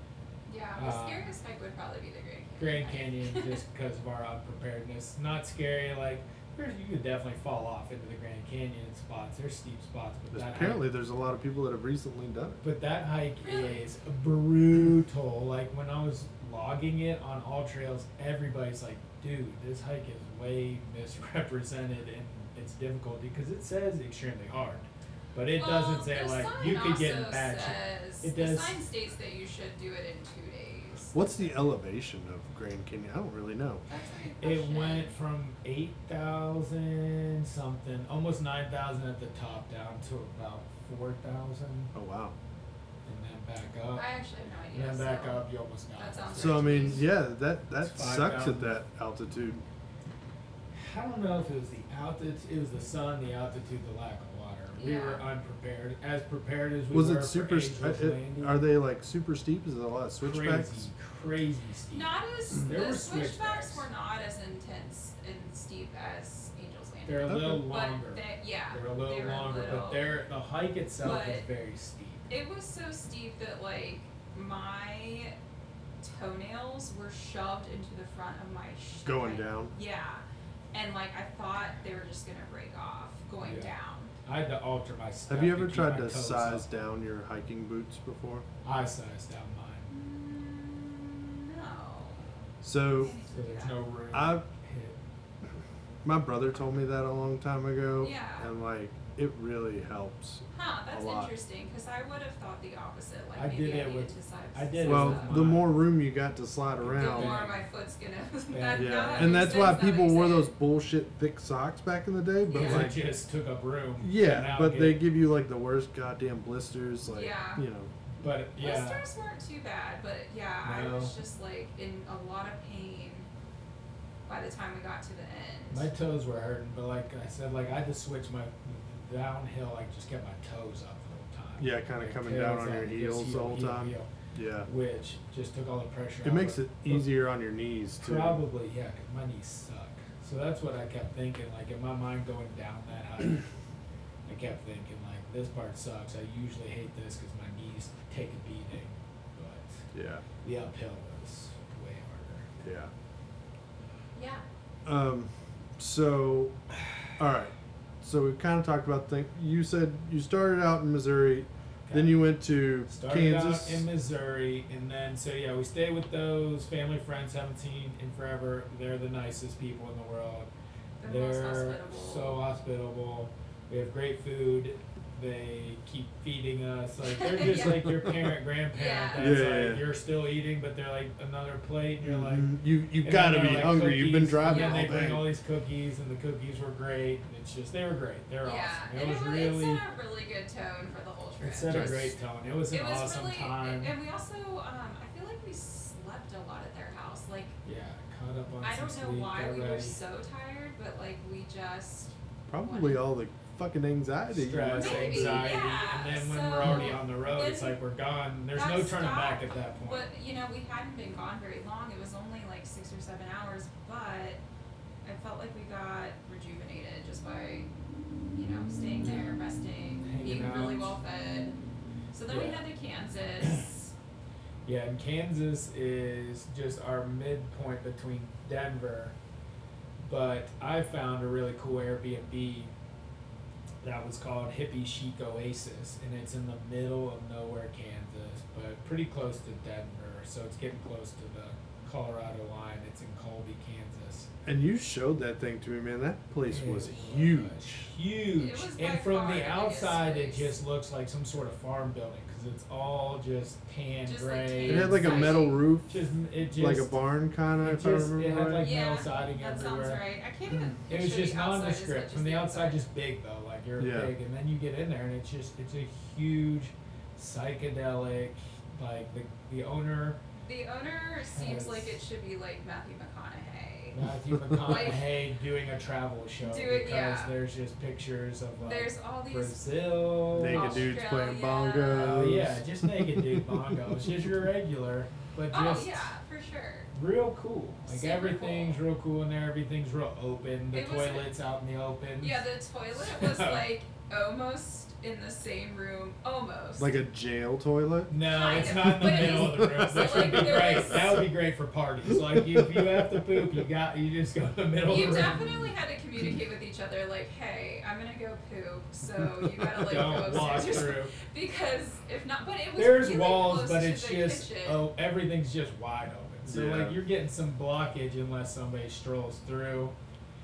yeah, the Uh, scariest hike would probably be the Grand Canyon. Grand. Canyon, just because of our unpreparedness, not scary. Like there's, you could definitely fall off into the Grand Canyon spots. There's steep spots, but There's- that apparently, hike, there's a lot of people that have recently done it. but that hike is brutal. Like when I was logging it on AllTrails, everybody's like, "Dude, this hike is way misrepresented and its difficulty because it says extremely hard." But it Well, doesn't say like you could get in also bad shape. says, It The sign states that you should do it in two days. What's the elevation of Grand Canyon? I don't really know. That's a good It went from eight thousand something, almost nine thousand at the top, down to about 4,000. Oh, wow. and then back up, I actually have no idea. and then back so up. You almost got that it. sounds So I mean, yeah, that that It's sucks at 5,000. that altitude. I don't know if it was the altitude, it was the sun, the altitude, the lack of water. We were unprepared, as prepared as we were. Was were it super? for St- Angel's uh, Landing. are they like super steep? Is it a lot of switchbacks? crazy, crazy steep? Not as There the were switchbacks switchbacks. were not as intense and steep as Angel's Landing. They're a Okay. little but longer. they, yeah, They're a little they were longer, little- but they're the hike itself is But- very steep. It was so steep that like my toenails were shoved into the front of my sh- Going my- down. Yeah, and like I thought they were just gonna break off going Yeah. down. I had to alter my step. Have you ever keep tried to size up. down your hiking boots before? I sized down mine, Mm, no. So I need to so there's no room. I my brother told me that a long time ago. Yeah. And like it really helps. Huh, that's a lot. interesting because I would have thought the opposite. Like I maybe did I it needed with- to size. I did it size Well, with the mine. more room you got to slide around the around. more my foot's gonna. Yeah. that, Yeah, that and makes that's why sense, that people makes wore those sense. bullshit thick socks back in the day. But Yeah. Because like, it just took up room. yeah, Now but they give you like the worst goddamn blisters. Like, Yeah. you know, But yeah, Blisters weren't too bad, but yeah, I No. was just like in a lot of pain by the time we got to the end. my toes were hurting. But like I said, like I had to switch my downhill. I just get my toes up the whole time. Yeah, kinda Like, coming tails down on up, your just heels the heel, whole heel, time. heel, yeah, which just took all the pressure. it out, makes but- it but easier on your knees too. Probably, yeah, 'cause my knees suck. So that's what I kept thinking. Like in my mind, going down that hike, I kept thinking like this part sucks. I usually hate this because my knees take a beating, but Yeah, the uphill was way harder. yeah. yeah. Um, so, all right. So we kind of talked about things. You said you started out in Missouri, then you went to Started Kansas. out in Missouri, and then so yeah, we stayed with those family friends, haven't seen in forever. They're the nicest people in the world. They're They're hospitable. so hospitable. We have great food. They keep feeding us. Like they're just Yeah. like your parent, grandparent. Yeah. That's Yeah, like yeah. you're still eating, but they're like another plate, and you're like. Mhm. you you've and got to be they're like hungry. You've been cookies, driving yeah, all they bring day. all these cookies, and the cookies were great. And it's just they were great. They're yeah, awesome. It and was it, really. it set a really good tone for the whole trip. It set a Just- great tone. It was an It was awesome really, time. and we also, um, I feel like we slept a lot at their house. Like, yeah, caught up on I some don't know sleep. why got we were ready. so tired, but like we just Probably all the fucking anxiety. stress. Maybe, anxiety, yeah. and then when So, we're already on the road, it's like we're gone. There's no turning back at that point. But you know, we hadn't been gone very long. It was only like six or seven hours, but I felt like we got rejuvenated just by, you know, staying there, resting, Hanging being really well fed. So then we Yeah. head to Kansas. Yeah, and Kansas is just our midpoint between Denver. But I found a really cool Airbnb that was called Hippie Chic Oasis, and it's in the middle of nowhere, Kansas, but pretty close to Denver. So it's getting close to the Colorado line. It's in Colby, Kansas. And you showed that thing to me, man. That place was It huge. huge. It was and from the the outside, it just looks like some sort of farm building because it's all just tan Just like gray. It had like a metal roof, just it just like a barn kind It of. If I just remember it had right. like Yeah, metal siding that everywhere. sounds right. I can't even. It was picture just the outside, nondescript. just From the the outside, just big though. Like you're Yeah. big, and then you get in there, and it's just it's a huge, psychedelic. Like the the owner, The owner seems has- like it should be like Matthew McConaughey. Matthew McConaughey, doing a travel show Do it, because yeah. there's just pictures of like There's all these. Brazil. Naked dudes playing Australia. bongos. Oh yeah, just naked dude bongos. Just your regular, but Oh just yeah, for sure. real cool. Like Super everything's cool. real cool in there. Everything's real open. The It was- toilet's out in the open. Yeah, the toilet was like almost in the same room, almost. Like a jail toilet. No, Kind it's of, not in the but it middle of the room, so, which would like, be there great. was- That would be great for parties. Like if you have to poop, you got you just go to the middle you of the room. definitely had to communicate with each other, like, hey, I'm gonna go poop, so you gotta like go Don't walk upstairs or through. Because if not, but it was There's really walls, close but to it's the just kitchen. oh everything's just wide open. So Yeah. like you're getting some blockage unless somebody strolls through.